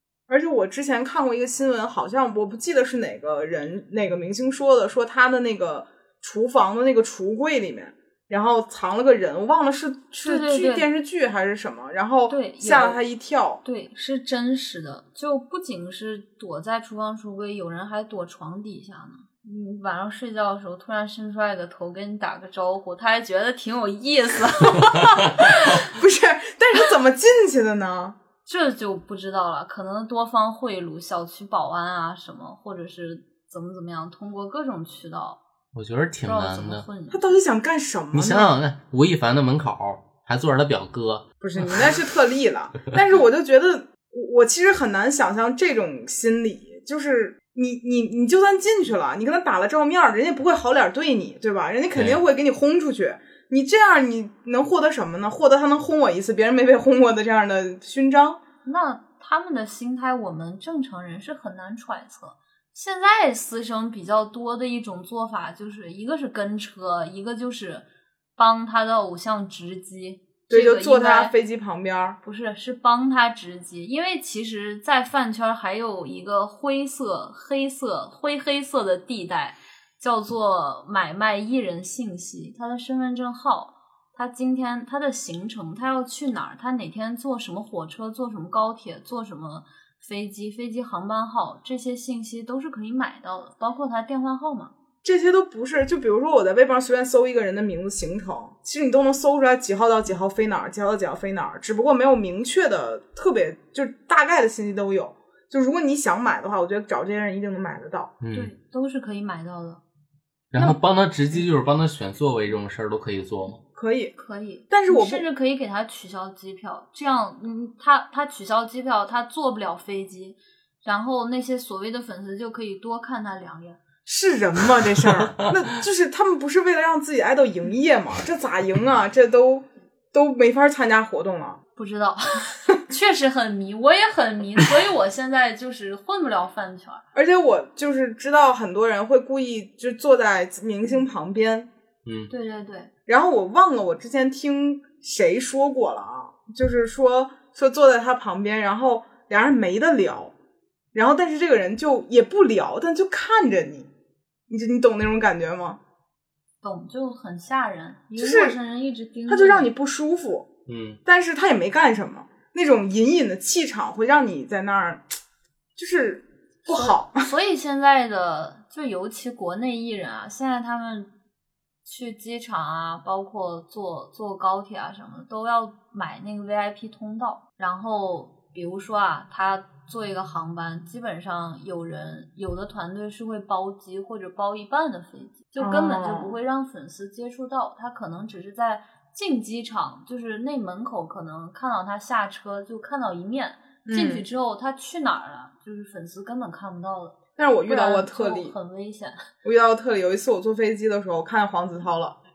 而且我之前看过一个新闻，好像我不记得是哪个人哪个明星说的，说他的那个厨房的那个橱柜里面，然后藏了个人，我忘了是是剧电视剧还是什么，然后对吓了他一跳。对，是真实的，就不仅是躲在厨房橱柜，有人还躲床底下呢。嗯，晚上睡觉的时候突然伸出来个头跟你打个招呼，他还觉得挺有意思，不是，但是怎么进去的呢？这就不知道了。可能多方贿赂，小区保安啊什么，或者是怎么怎么样，通过各种渠道，我觉得挺难的。他到底想干什么？你想想看，吴亦凡的门口还坐着他表哥，不是你那是特例了，但是我就觉得我我其实很难想象这种心理，就是你你你就算进去了，你跟他打了照面，人家不会好脸对你，对吧？人家肯定会给你轰出去。你这样你能获得什么呢？获得他能轰我一次，别人没被轰过的这样的勋章。那他们的心态，我们正常人是很难揣测。现在私生比较多的一种做法，就是一个是跟车，一个就是帮他的偶像值机。对，就坐他飞机旁边儿。不是，是帮他直击，因为其实，在饭圈还有一个灰色、黑色、灰黑色的地带，叫做买卖艺人信息，他的身份证号，他今天他的行程，他要去哪儿，他哪天坐什么火车，坐什么高铁，坐什么飞机，飞机航班号，这些信息都是可以买到的，包括他电话号码。这些都不是，就比如说我在微博上随便搜一个人的名字、行程，其实你都能搜出来几号到几号飞哪儿，几号到几号飞哪儿，只不过没有明确的特别，就大概的信息都有。就如果你想买的话，我觉得找这些人一定能买得到。嗯，对，都是可以买到的，然后帮他直击就是帮他选座位这种事儿都可以做吗？可以，可以。但是我甚至可以给他取消机票，这样，嗯，他他取消机票，他坐不了飞机，然后那些所谓的粉丝就可以多看他两眼。是人吗？这事儿，那就是他们不是为了让自己爱豆营业吗？这咋赢啊？这都都没法参加活动了。不知道，确实很迷，我也很迷，所以我现在就是混不了饭圈儿。而且我就是知道很多人会故意就坐在明星旁边，嗯，对对对，然后我忘了我之前听谁说过了啊，就是说说坐在他旁边，然后俩人没得聊，然后但是这个人就也不聊，但就看着你，你就你懂那种感觉吗？懂就很吓人，一个就是陌生人一直盯着他就让你不舒服，嗯，但是他也没干什么，那种隐隐的气场会让你在那儿，就是不好。所以现在的就尤其国内艺人啊，现在他们去机场啊，包括坐坐高铁啊什么的，都要买那个 VIP 通道。然后比如说啊，他坐一个航班，基本上有人有的团队是会包机或者包一半的飞机，就根本就不会让粉丝接触到。他可能只是在进机场，就是那门口可能看到他下车就看到一面。进去嗯之后，他去哪儿了？就是粉丝根本看不到了。但是我遇到过特例，很危险。我遇到过特例。有一次我坐飞机的时候，我看见黄子韬了，